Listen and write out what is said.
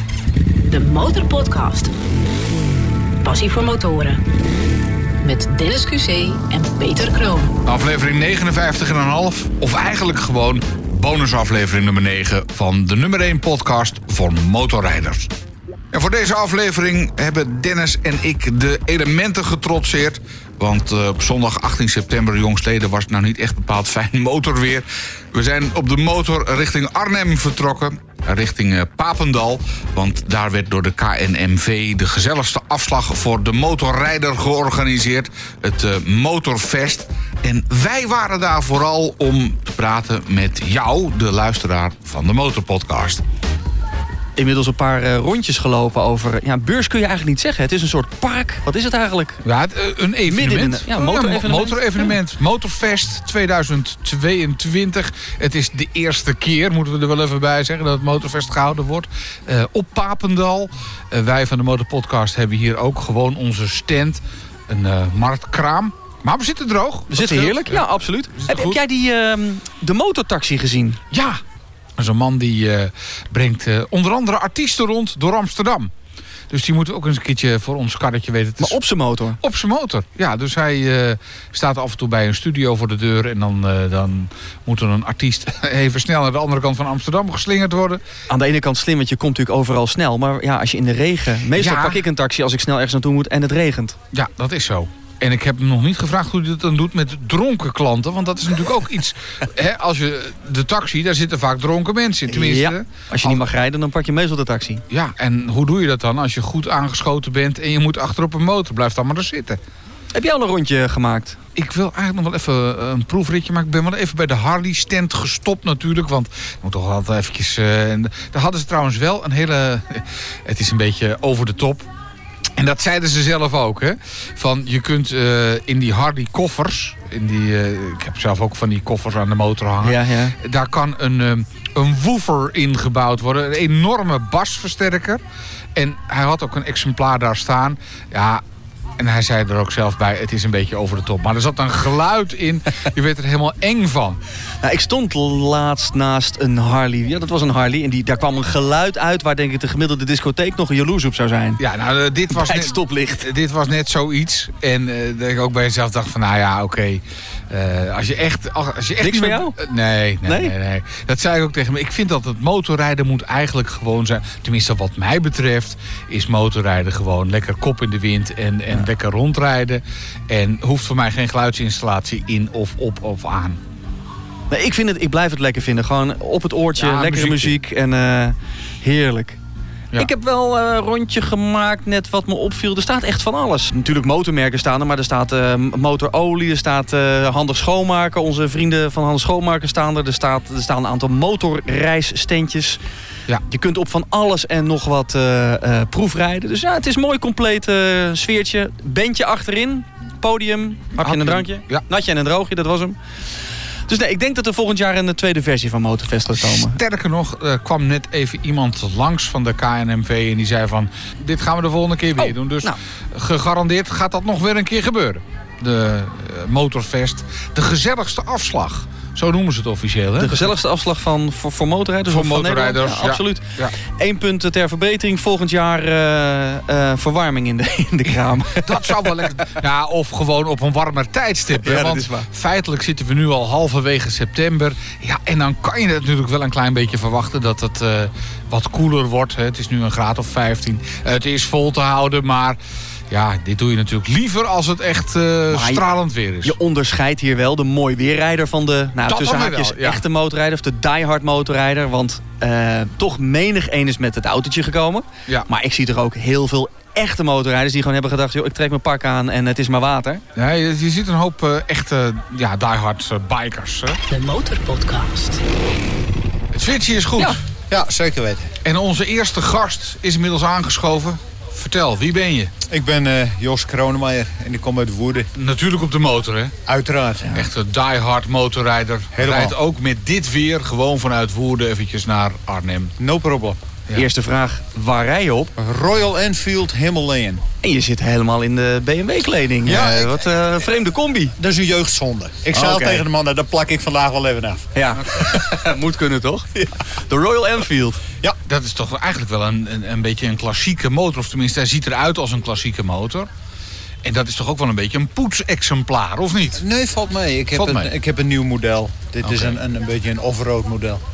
De Motorpodcast. Passie voor motoren. Met Dennis QC en Peter Kroon. Aflevering 59,5. Of eigenlijk gewoon bonusaflevering nummer 9 van de nummer 1 podcast voor motorrijders. En voor deze aflevering hebben Dennis en ik de elementen getrotseerd. Want eh, op zondag 18 september jongstleden was het nou niet echt bepaald fijn motorweer. We zijn op de motor richting Arnhem vertrokken. Richting eh, Papendal. Want daar werd door de KNMV de gezelligste afslag voor de motorrijder georganiseerd. Het eh, Motorfest. En wij waren daar vooral om te praten met jou, de luisteraar van de Motorpodcast. inmiddels een paar eh, rondjes gelopen over... Ja, beurs kun je eigenlijk niet zeggen. Het is een soort park. Wat is het eigenlijk? Ja, het, eh, een Midden in de- evenement. ja, motorevenement. mo- motorevenement. Motorfest 2022. Het is de eerste keer, moeten we er wel even bij zeggen, dat het motorfest gehouden wordt. Eh, op Papendal. Eh, wij van de Motorpodcast hebben hier ook gewoon onze stand. Een eh, marktkraam. Maar we zitten droog. We zitten heerlijk. Ja, absoluut. Heb, heb goed? jij die, ehm, de motortaxi gezien? Ja. Dat is een man die eh, brengt eh, onder andere artiesten rond door Amsterdam. Dus die moeten we ook eens een keertje voor ons karretje weten te Maar op zijn motor. Op zijn motor, ja. Dus hij eh, staat af en toe bij een studio voor de deur... en dan, eh, dan moet er een artiest even snel naar de andere kant van Amsterdam geslingerd worden. Aan de ene kant slim, want je komt natuurlijk overal snel. Maar ja, als je in de regen... Meestal Ja. pak ik een taxi als ik snel ergens naartoe moet en het regent. Ja, dat is zo. En ik heb hem nog niet gevraagd hoe hij dat dan doet met dronken klanten. Want dat is natuurlijk ook iets... Hè, als je de taxi, daar zitten vaak dronken mensen in. Tenminste, Ja. Als je niet mag rijden, dan pak je meestal de taxi. ja. En hoe doe je dat dan als je goed aangeschoten bent... en je moet achterop een motor? Blijf dan maar er zitten. Heb jij al een rondje gemaakt? Ik wil eigenlijk nog wel even eh, een proefritje maken. Ik ben wel even bij de Harley-stand gestopt natuurlijk. Want ik moet toch altijd eventjes... eh, en daar hadden ze trouwens wel een hele... Het is een beetje over de top. En dat zeiden ze zelf ook. Hè? Van je kunt eh, in die Harley-koffers... In die, eh, ik heb zelf ook van die koffers aan de motor hangen. Ja, ja. Daar kan een, ehm, een woofer ingebouwd worden. Een enorme basversterker. En hij had ook een exemplaar daar staan. Ja, en hij zei er ook zelf bij, het is een beetje over de top. Maar er zat een geluid in, je werd er helemaal eng van. Nou, ik stond laatst naast een Harley. Ja, dat was een Harley. En die, daar kwam een geluid uit waar denk ik de gemiddelde discotheek nog jaloers op zou zijn. Ja, nou, eh, dit was, Bij het net, eh, stoplicht. dit was net zoiets. En eh, dat ik ook bij mezelf dacht van, nou ja, oké. Eh, als je echt... Als je echt niet Niks voor meer- jou? Eh, Nee nee, Nee? nee, nee. Dat zei ik ook tegen me. Ik vind dat het motorrijden moet eigenlijk gewoon zijn. Tenminste, wat mij betreft is motorrijden gewoon lekker kop in de wind en, en lekker rondrijden. En hoeft voor mij geen geluidsinstallatie in of op of aan. Nee, ik, vind het, ik blijf het lekker vinden. Gewoon op het oortje, Ja, lekkere muziek muziekje. en eh, heerlijk. Ja. Ik heb wel eh, een rondje gemaakt, net wat me opviel. Er staat echt van alles. Natuurlijk motormerken staan er, maar er staat eh, motorolie, er staat eh, handig schoonmaken. Onze vrienden van handig schoonmaken staan er. Er, staat, er staan een aantal motorreisstentjes. Ja. Je kunt op van alles en nog wat eh, eh, proefrijden. Dus ja, het is een mooi compleet eh, sfeertje. Bandje achterin, podium, hapje en een Hapje. drankje. Ja. Natje en een droogje, dat was hem. Dus nee, ik denk dat er volgend jaar een eh, tweede versie van Motorfest gaat komen. Sterker nog, er kwam net even iemand langs van de KNMV en die zei van... dit gaan we de volgende keer weer Oh, doen. Dus nou. gegarandeerd gaat dat nog weer een keer gebeuren. De eh, motorfest, de gezelligste afslag. Zo noemen ze het officieel, hè? De gezelligste afslag van, voor, voor motorrijders? Voor of van Nederland? motorrijders, Ja, ja. absoluut. Ja. Eén punt eh, ter verbetering. Volgend jaar eh, eh, verwarming in de, in de kraam. Dat zou wel lekker... Ja, of gewoon op een warmer tijdstip. hè, Ja, dat want is waar. feitelijk zitten we nu al halverwege september. Ja, en dan kan je natuurlijk wel een klein beetje verwachten dat het eh, wat koeler wordt. Hè. Het is nu een graad of 15. Het is vol te houden, maar... Ja, dit doe je natuurlijk liever als het echt eh, stralend weer is. Je onderscheidt hier wel de mooi weerrijder van de, nou, dan tussen weer haakjes, wel, ja. echte motorrijder. Of de diehard motorrijder. Want eh, toch menig een is met het autootje gekomen. Ja. Maar ik zie er ook heel veel echte motorrijders die gewoon hebben gedacht... joh, ik trek mijn pak aan en het is maar water. Ja, je, je ziet een hoop eh, echte ja, diehard eh, bikers. Hè. De Motorpodcast. Het switchje is goed. Ja. Ja, zeker weten. En onze eerste gast is inmiddels aangeschoven. Vertel, wie ben je? Ik ben eh, Jos Kronemeyer Eh, en ik kom uit Woerden. Natuurlijk op de motor, hè? Uiteraard. Ja. Echt een diehard motorrijder. Helemaal. Rijdt ook met dit weer gewoon vanuit Woerden eventjes naar Arnhem. No problem. Eerste vraag, waar rij je op? Royal Enfield Himalayan. En je zit helemaal in de BMW-kleding. Ja, Eh, ik- wat eh, een vreemde combi. Dat is een jeugdzonde. Ik zei Oh, al oké. tegen de mannen, dat plak ik vandaag wel even af. Ja, moet kunnen toch? De Royal Enfield. Dat is toch eigenlijk wel een, een, een beetje een klassieke motor. Of tenminste, hij ziet eruit als een klassieke motor. En dat is toch ook wel een beetje een poetsexemplaar, of niet? Nee, valt mee. Ik heb, Valt een, mee. Ik heb een nieuw model. Dit is Oké. een, een, een beetje een off-road model.